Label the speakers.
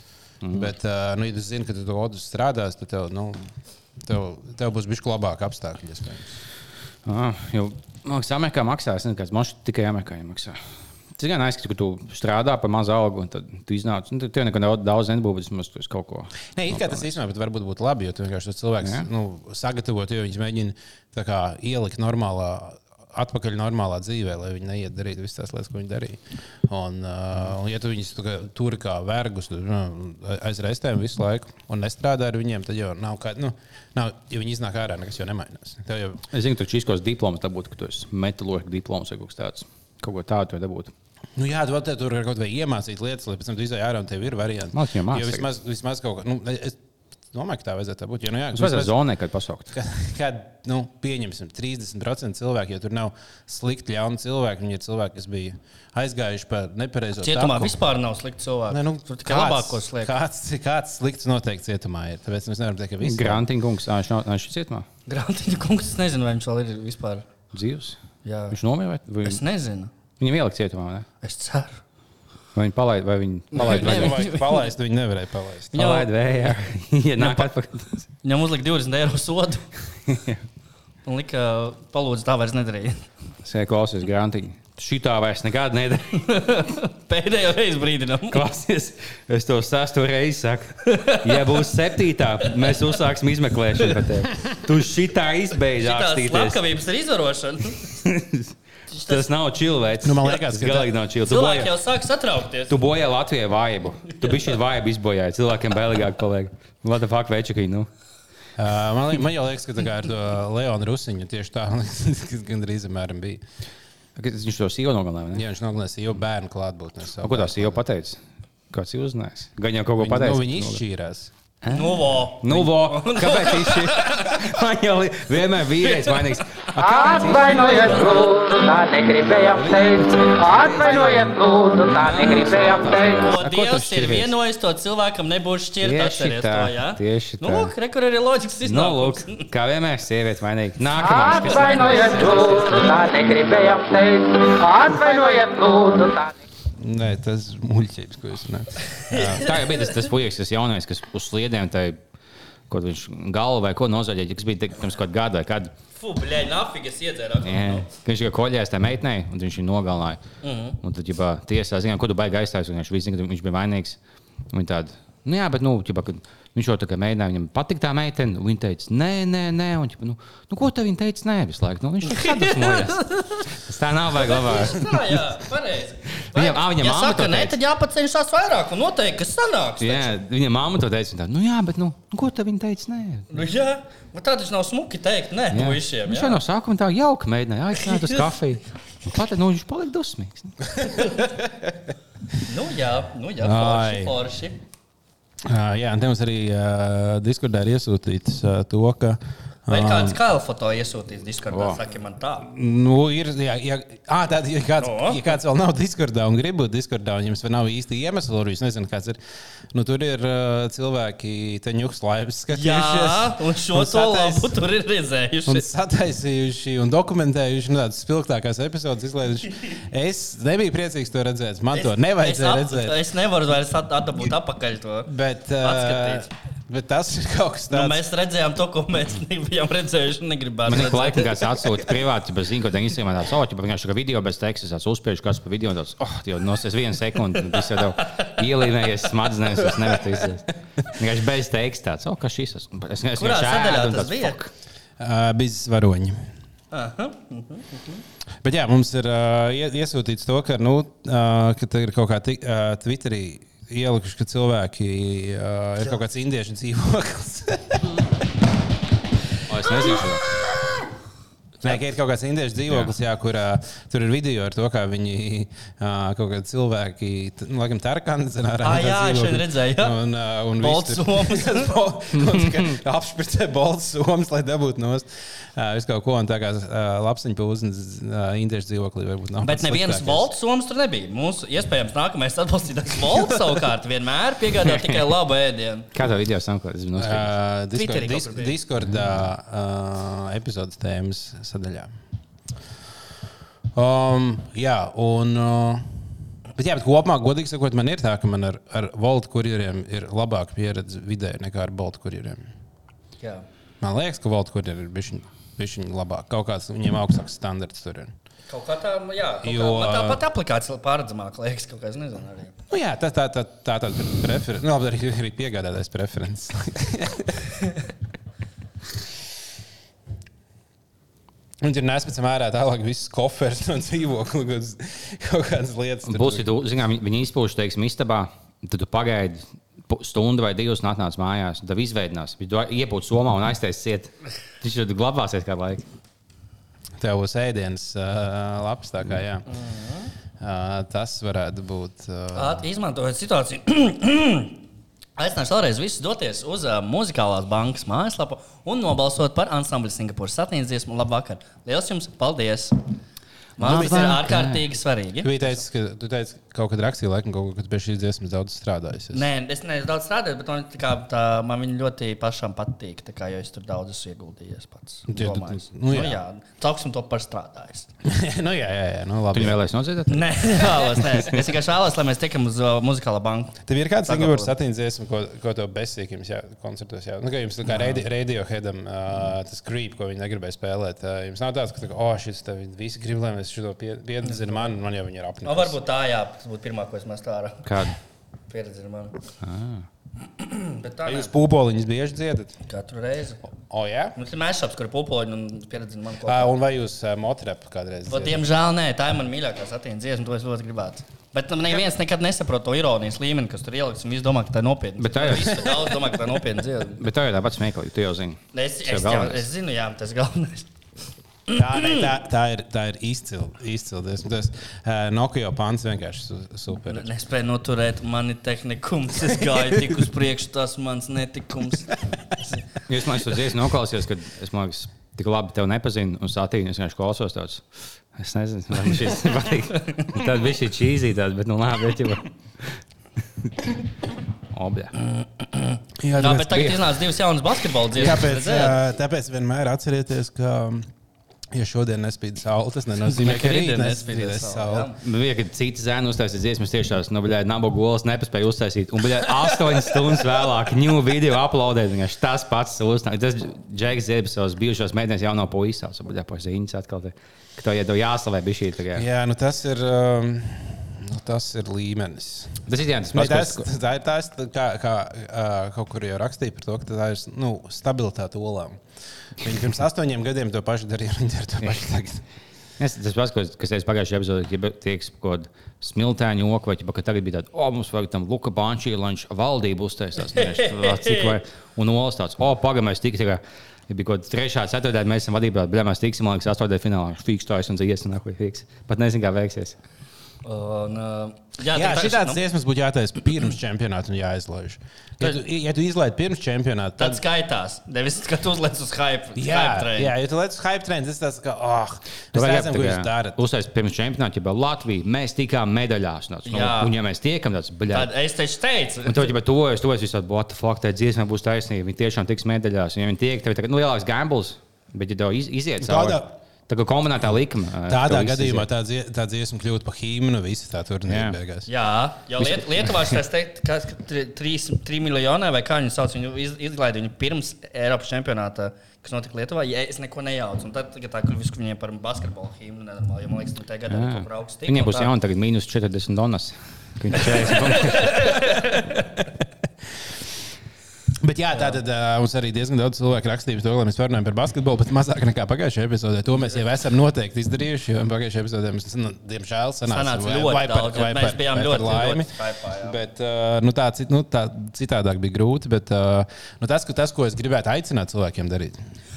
Speaker 1: Mm. Bet, uh, nu, ja tu zini, ka tu to odu strādās, tad tev, nu, tev, tev būs bišķi labāk apstākļi. iespējams.
Speaker 2: Ah, jo, man liekas, Amerikā maksā, es nezinu, kāds mašs tikai Amerikā ja maksā. Tas gan aizskats, ka tu strādā par mazu algu, un tad tu iznāc. Nu, tad tev neko nav daudz nebūs, bet tu esi kaut ko.
Speaker 1: Nē, it kā tas īstenībā pat varbūt būtu labi, jo tu vienkārši tos cilvēkus nu, sagatavot, jo viņi mēģina tā kā ielikt normālā. Atpakaļ normālā dzīvē, lai viņi neiet darīt visas tās lietas, ko viņi darīja. Un, uh, un ja tu viņus tā kā tur kā vergus tu, nu, aiz restēm visu laiku un nestrādā ar viņiem, tad jau nav kā, nu, nav, ja viņi iznāk ārā, nekas jau nemainās. Tev jau
Speaker 2: Es zinu, ka tur šīs kaut kādas diplomas dabūt, ka tu esi metālurgs diploms vai kaut kas tāds. Kaut ko tādu tev dabūt.
Speaker 1: Nu, jā, tu vēl te tur var kaut vai iemācīt lietas, lai pēc tam tu izai ārā un tev ir varianti.
Speaker 2: Māc viņam māc
Speaker 1: Jo vismaz, vismaz kaut kā. Nu, es domāju, ka tā vajadzētu tā būt. Jo, nu, jā,
Speaker 2: Tas vajadzēja zonē, kad pasaukt.
Speaker 1: Kad, kad nu, pieņemsim 30% cilvēku, ja tur nav slikti, ļauni cilvēki, viņi ir cilvēki, kas bija aizgājuši par nepareizo
Speaker 3: Cietumā
Speaker 1: taku.
Speaker 3: vispār nav slikti cilvēki.
Speaker 1: Nē, nu,
Speaker 3: Tur tikai labākos liek.
Speaker 1: Kāds, kāds slikts noteikti cietumā ir. Tāpēc mēs nevaram teikt, ka viss
Speaker 2: Grantinkungs, ah, viņš ir cietumā.
Speaker 3: Grāmatiņa kungs, es nezinu, vai viņš vēl ir vispār.
Speaker 2: Dzīves.
Speaker 3: Jā.
Speaker 2: Viņš nomira vai
Speaker 3: Es nezinu.
Speaker 2: viņu ielika cietumā? Ne?
Speaker 3: Es ceru.
Speaker 2: Vai viņi palaid, vai viņi palaid, vai
Speaker 3: Nē,
Speaker 2: viņi
Speaker 1: Palaist, palaist viņi nevarēja palaist.
Speaker 3: Viņam-
Speaker 2: palaid vējā? Ja nāk atpakaļ.
Speaker 3: Viņam uzlika 20 eiro sodu. Un lika, palūdzu, tā vairs nedarīja.
Speaker 2: Sēž klausies, Grantiņ. Šitā vairs nekad nedara.
Speaker 3: Pēdējo reizi brīdinām.
Speaker 2: Klausies, es to sesto reizi saku. Ja būs septītā, mēs uzsāksim izmeklēšanu par tevi. Tu šitā izbeidz
Speaker 3: Tā
Speaker 2: rakstīties.
Speaker 3: slepkavības ir izvarošana.
Speaker 2: Tas nav čilvēks.
Speaker 1: Nu, man liekas,
Speaker 2: tas
Speaker 1: ka
Speaker 2: galīgi nav
Speaker 3: Cilvēki
Speaker 2: čilvēks.
Speaker 3: jau sāk satraukties.
Speaker 2: Tu bojā Latvijai vājību. Tu biji šī vājība izbojāja. Cilvēkiem bailīgāk paliek. What the fuck, večakī? Nu?
Speaker 1: Uh, man, li- man jau liekas, ka tā kā ar to Leonu Rusiņu tieši tā, kas gandrīz apmēram bija.
Speaker 2: Viņš to sīvo nogalināja. vai ne?
Speaker 1: Jā, viņš nogalināja jau bērnu klātbūtnē. savu
Speaker 2: Nu, Ko
Speaker 1: bērnu.
Speaker 2: tas jau pateicis? Kāds ir uzzinājis? Gan jau kaut ko
Speaker 1: Viņi, nu,
Speaker 2: pateicis.
Speaker 1: viņi izšķīrās.
Speaker 3: Nu, vau.
Speaker 2: Nu, vo, kāpēc viņš ir? Man jau li- vienmēr vīrietis vainīgs. A, kāpēc viņš-
Speaker 4: Atvainojiet, lūdzu, tā negribējām teikt. Atvainojiet, lūdzu, tā negribējām teikt.
Speaker 3: Ko
Speaker 2: Ar ko
Speaker 3: Dievs
Speaker 2: tu
Speaker 3: ir
Speaker 2: šķiries?
Speaker 3: vienojis, to cilvēkam nebūs šķirta.
Speaker 2: Tieši
Speaker 3: Atceries
Speaker 2: tā,
Speaker 3: to, jā?
Speaker 2: tieši
Speaker 3: Nu,
Speaker 2: tā.
Speaker 3: lūk, re, kur ir loģikas
Speaker 2: Nu,
Speaker 3: iznākums.
Speaker 2: lūk, kā vienmēr sieviete vainīga. Nākamais. kas-
Speaker 4: Atvainojiet, lūdzu, tā negribējām teikt. Atvainojiet, lūdzu, tā.
Speaker 1: Nē, tas ir muļķības, ko jūs runājat.
Speaker 2: Tā jau bija tas, tas puisis, kas jaunais, kas uz sliedēm tai, ko viņš galvu vai ko nozaļēja, kas bija tik- pirms kaut kāda gada. Kad,
Speaker 3: Fū, bļaļ, nafīgi es iedzēru.
Speaker 2: jā, ka viņš kā koļējās tajā meitenei, un viņš viņu nogalināja. Un tad, ja tiesā zina, ko tu baigi aizstājas, un viņš visi zina, ka viņš bija vainīgs. Un Viņa tāda, nu jā, bet, nu, ķipa, kad viņš jau tā kā mēģināja viņam patikt tā meitene, un viņa teica, nē, nē, nē, un, ķipa, nu, nu, ko te viņa teica, nē, visu laiku. Nu, viņš tur sadusmojās. Tas tā nav vajag labāk.
Speaker 3: Tā, jā, pareizi.
Speaker 2: Viņam- Nu, ā, viņam
Speaker 3: ja
Speaker 2: mamma
Speaker 3: saka,
Speaker 2: to
Speaker 3: nē,
Speaker 2: teica.
Speaker 3: tad jāpacenšas vairāk, un noteikti, ka sanāks.
Speaker 2: Jā, viņa māma to teica. viņa Tā, nu, jā, bet nu, nu, ko tad viņa teica? Nē,
Speaker 3: Nu, jā, bet tā taču nav smuki teikt, nē,
Speaker 2: Nu,
Speaker 3: nu,
Speaker 2: Jā.
Speaker 3: puišiem.
Speaker 2: Viņš jau no sākuma tā jauki mēģināja aicināt uz kafiju. Pat nu, viņš palika dusmīgs. nu.
Speaker 3: Nu, jā, nu, jā,
Speaker 1: Ai.
Speaker 3: forši, forši.
Speaker 1: Uh, jā, un te mums arī uh, diskutē ir iesūtīts uh, to, ka. ah,
Speaker 3: Vai
Speaker 1: ā,
Speaker 3: kāds kā foto iesūtīs diskordā, saki man tā.
Speaker 1: Nu, ir, ja, ja, à, tad, ja, kāds,
Speaker 3: No.
Speaker 1: ja kāds vēl nav diskurdā un grib būt diskurdā, un jums vēl nav īsti iemesls, un jūs nezināt, kāds ir, nu, tur ir uh, cilvēki, te ņūks laivas
Speaker 3: Jā,
Speaker 1: skatījušies.
Speaker 3: un šo
Speaker 1: un
Speaker 3: to
Speaker 1: satais-
Speaker 3: labu tur ir
Speaker 1: Un
Speaker 3: redzējuši.
Speaker 1: sataisījuši un dokumentējuši nu, tādas spilgtākās epizodes, izlaiduši. Es nebiju priecīgs to redzēt. Man to nevajadzēja
Speaker 3: es,
Speaker 1: redzēt.
Speaker 3: Es nevaru vairs at- atdabūt atpakaļ to.
Speaker 1: Bet,
Speaker 3: Atskatīt.
Speaker 1: uh, bet tas ir kaut kas
Speaker 3: Nu,
Speaker 1: tāds.
Speaker 3: mēs redzējām to, ko mēs bijām redzējuši. un Negribētu
Speaker 2: Man ik pa
Speaker 3: redzēt.
Speaker 2: laikam kāds atsūta privāti, bet zinu, ka tā Instagramā tā sauc, ka vienkārši kā video bez teksta, tas uzspiež kāds pa video, un tāds, oh, jau nosies vienu sekundi, un tas jau tev ielīmējies smadzenēs, tas nemetīsies. Vienkārši bez teksta tāds, oh, kas šis esmu. Es nezinu,
Speaker 3: Kurā sadaļā tas bija?
Speaker 1: Uh, bija zvaroņi. Bet jā, mums ir uh, ie- iesūtīts to, ka, nu, uh, ka tur ir kaut kā tik- uh, Twitterī ielikuši, ka cilvēki uh, ir kaut kāds indiešu dzīvoklis.
Speaker 2: O, Oh, es nezinu, šo.
Speaker 1: Nē, ka ir kaut kāds indiešu dzīvoklis, jā. Jā, kur uh, tur ir video ar to, kā viņi uh, kaut kādi cilvēki, t- nu, laikam, Tarkāns ir
Speaker 3: Ā, jā, es šeit redzēju, jā.
Speaker 1: Un, uh, un
Speaker 3: Bolts somas.
Speaker 1: apšpricē bolts somas, lai dabūtu nost. Uh, visu kaut ko, un tā kā uh, lapsiņu pūznes uh, indiešu dzīvoklī varbūt nav.
Speaker 3: Bet
Speaker 1: pats
Speaker 3: nevienas
Speaker 1: sliktākais.
Speaker 3: valsts somas tur nebija. Mūsu iespējams nākamais atbalstītājs valsts savukārt vienmēr piegādā tikai labu ēdienu.
Speaker 2: Kā tā video sameklēt? Es biju noskatījies.
Speaker 1: Uh,
Speaker 3: Twitterī kaut
Speaker 1: Discord, dis,
Speaker 3: kur bija.
Speaker 1: Discordā uh, epizodes tēmas sadaļā. Um, jā, un. Uh, Bet, jā, bet kopumā, godīgi sakot, man ir tā, ka man ar, ar Volta kurjeriem ir labāka pieredze vidē nekā ar Bolta kurjeriem.
Speaker 3: Jā.
Speaker 1: Man liekas, ka Volta kurjeri ir bijuši labāk. Kaut kāds viņiem augstāks standarts tur ir.
Speaker 3: Kaut kā tā, jā, kaut
Speaker 1: Jo,
Speaker 3: kā, man tāpat aplikācija pārredzamāk liekas, kaut kā es nezinu. Arī.
Speaker 1: Nu, jā, tā tā tā tā tā ir preference. Nu, labi, arī, arī piegādātais preference. Un tur nespēcam ārā tālāk visus koferus no dzīvokļa, kaut kādas- kaut kādas lietas. tur.
Speaker 2: Būs, ja tu, zinām, viņi izpūš, teiksim, istabā, tad tu pagaidi pu- stundu vai divas un atnāc mājās. un Tev izveidinās, viņš to iepūta somā un aiztais ciet. Viņš jau glabāsies kādu laiku.
Speaker 1: Tev būs ēdienas uh, lapas, tā kā jā. Uh, tas varētu būt. Uh,
Speaker 3: Ātri izmantojot situāciju. Aicināšu vēlreiz visus doties uz uh, Mūzikālās bankas mājaslapu un nobalsot par ansambli Singapūras satīnas dziesmu. Labvakar! Liels jums paldies! Man tas ir
Speaker 2: Labvakar.
Speaker 3: ārkārtīgi svarīgi.
Speaker 1: tu biji teicis, ka tu teici, ka kaut kad rakstīji, laikam, kaut kad pie šīs dziesmas daudz strādājis.
Speaker 3: Nē, es neesmu daudz strādājis, bet man, tā kā, tā, man viņa ļoti pašam patīk. tā Kā, jo es tur daudz esmu ieguldījies pats.
Speaker 1: Jā, tu-
Speaker 3: domājis.
Speaker 1: nu jā.
Speaker 3: Nu jā, Cauksim to par strādājis.
Speaker 1: nu, jā, jā, jā, nu, labi.
Speaker 2: Viņu vēlēs nodziedāt?
Speaker 3: Nē, vēlos, nē. Es tikai vēlos, lai mēs tiekam uz uh, Mūzikālā banku.
Speaker 1: Tev ir kāds Singapūras satīns dziesma, ko, ko tev besīkums jā, koncertos jau. Nu, kā jums tā kā radio, radioheadam uh, tas krīp, ko viņi negribēja spēlēt. Uh, jums nav tāds, ka, tā kā, oh, šis tev visi grib, lai mēs Es šo pieredzi man, man jau viņi ir
Speaker 3: Nu,
Speaker 1: apņēmuši.
Speaker 3: varbūt tā, jā, tas būtu pirmā, ko es mestu ārā.
Speaker 2: Kāda?
Speaker 3: Pieredzi ir man.
Speaker 2: Ah.
Speaker 3: Bet tā
Speaker 1: Jūs
Speaker 3: jūs
Speaker 1: pūpoliņus bieži dziedat?
Speaker 3: katru reizi.
Speaker 1: O, jā.
Speaker 3: Mums ir mēsāps, kur ir pupoļi un pieredzi ir man.
Speaker 2: Ah.
Speaker 3: kopā.
Speaker 1: Ā, Un vai jūs motrep kādreiz?
Speaker 3: Bet,
Speaker 1: dziedat?
Speaker 3: diemžēl, nē, tā ir mana mīļākā satīna dziesma, to es ļoti gribētu. Bet tam neviens nekad nesaprot to ironijas līmeni, kas tur ieliks, un viss domā, ka tā ir nopietna.
Speaker 2: Bet tā ir-
Speaker 3: Visi Daudz domā, ka tā ir nopietna dziesma.
Speaker 2: Bet tā jau tāpat smieklīgi, tu jau zini.
Speaker 3: Nu, Es,
Speaker 2: Tas jau
Speaker 3: es, jau,
Speaker 2: galvenais.
Speaker 3: es zinu, jā, tas galvenais.
Speaker 1: Tā, ne, tā, tā ir, tā ir izcila. izcila dziesma. Tas uh, Nokia pants vienkārši su- super. ir.
Speaker 3: Nespēju noturēt mani tehnikums. Es gāju tik uz priekšu, tas mans netikums.
Speaker 2: Jūs man esat dziesmu noklausījies, kad es domāju, ka tik labi tevi nepazinu, un satīni es vienkārši klausos tāds. Es nezinu, vai man šis patīk. Tad bija šī čīzītās, bet nu labi, bet jau. Obļā.
Speaker 1: Jā,
Speaker 3: Jā, bet tagad iznāca divas jaunas basketbola
Speaker 1: Tāpēc,
Speaker 3: dziesmas.
Speaker 1: ā, tāpēc vienmēr atcerieties, ka, um, ja šodien nespīd saule, tas
Speaker 3: Nozīmē,
Speaker 1: nenozīmē, ka
Speaker 3: ka
Speaker 1: rīt
Speaker 3: rītdien
Speaker 1: nespīdēs
Speaker 3: nespīdēs saule,
Speaker 1: saule.
Speaker 2: Man liekas, ka citi zēni uztaisīja dziesmas tiešās, nu, bļā, nabaga gulas nepaspēja uztaisīt. Un, bļā, astoņas stundas vēlāk, ņūmu video aplaudēt, vienkārši tas pats uztaisīja. Tas Džeks Ziedbis savas bijušās mēdienas jauno puisās, un, bļā, pa ziņas atkal, te, ka to iedod jāslavē bišķī. tā kā.
Speaker 1: Jā, nu tas ir. Um, Nu, tas ir līmenis.
Speaker 2: Tas ir jā,
Speaker 3: Nu,
Speaker 2: tas
Speaker 1: Bet
Speaker 2: pats,
Speaker 1: Tas,
Speaker 2: kas-
Speaker 1: tā ir tā, es kā, kā uh, kaut kur jau rakstīju par to, ka tā ir nu, stabilitāte olām. Viņi pirms astoņiem gadiem to pašu darīja. Viņi dara to pašu tagad.
Speaker 2: Es, tas pats, ko es- kas teicu pagājušajā epizodē, ja tieks kaut kāda smiltēņa oka, vai ķipa, ka tagad bija tāda, o, mums vajag tam Luka Bančī, lai viņš valdību uztaisās. Neviens, cik vai, un olas tāds, o, pagamēs tik tikai. Ja bija kaut kāda trešā, ceturtā, mēs esam vadībā, bet mēs tiksim, man liekas, astotajā finālā. Fiks to esmu dziesmu, nākamajā fiks. Pat nezinu, kā veiksies.
Speaker 3: Un, uh, jā,
Speaker 1: Jā,
Speaker 3: tā ir
Speaker 1: šādas dziesmas būtu jātaisa pirms čempionāta un jāizlaiž. Ja tu, ja tu izlaiž pirms čempionāta,
Speaker 3: Tad skaitās. Nevis, ka tu uzliec uz hype.
Speaker 1: Jā,
Speaker 3: hype train.
Speaker 1: jā, ja tu lec uz hype trends, tas tas, ka, ah, mēs redzam, ko jūs darat.
Speaker 2: Uztais pirms čempionāta, ja Latvija, mēs tikām medaļās. Nāc, nu,
Speaker 3: Jā.
Speaker 2: un ja mēs tiekam, tāds, bļā.
Speaker 3: Tad es teicu, teicu.
Speaker 2: Un tev jau tuvojas, tuvojas visādi, what the fuck, tā dziesma būs taisnība. Viņi tiešām tiks medaļās. Ja viņi tiek, tad ir tagad, nu, lielāks gambles, bet ja tev iz, iziet cauri.
Speaker 1: Nu, Tādā-
Speaker 2: Tā kā kombinētā likme. eh,
Speaker 1: Tādā
Speaker 2: tev viss
Speaker 1: gadījumā
Speaker 2: iziet.
Speaker 1: tā, dzie, tā dziesma kļūtu par himnu, nu, visa tā turnīra
Speaker 2: Jā.
Speaker 1: beigās.
Speaker 3: Jā, jau Liet, Lietuvā šis teikt, ka 3 miljoni vai kā viņi sauc, viņu iz- izlaida viņu pirms Eiropas čempionāta, kas notika Lietuvā. Ja es neko nejaucu, un tad tagad tā kļuvis viņiem par basketbolu himnu. Nenormāli, jo man liekas, tur tagad ir kaut kur augstāk.
Speaker 2: Viņiem būs jauna tagad mīnus 40 donas. Viņi 40 donas.
Speaker 1: Bet jā, tā tad uh, mums arī diezgan daudz cilvēku rakstīja par to, lai mēs runājam par basketbolu, bet mazāk nekā pagājušajā epizodē. To mēs jau esam noteikti izdarījuši, jo pagājušajā epizodē mums, nu, diemžēl, sanāca
Speaker 3: Sanāca ļoti daudz, jā, mēs bijām ļoti,
Speaker 1: laimi.
Speaker 3: ļoti kaipā, jā.
Speaker 1: Bet uh, nu, tā, cit- nu, tā citādāk bija grūti. Bet uh, nu, tas, ka, tas, ko es gribētu aicināt cilvēkiem darīt,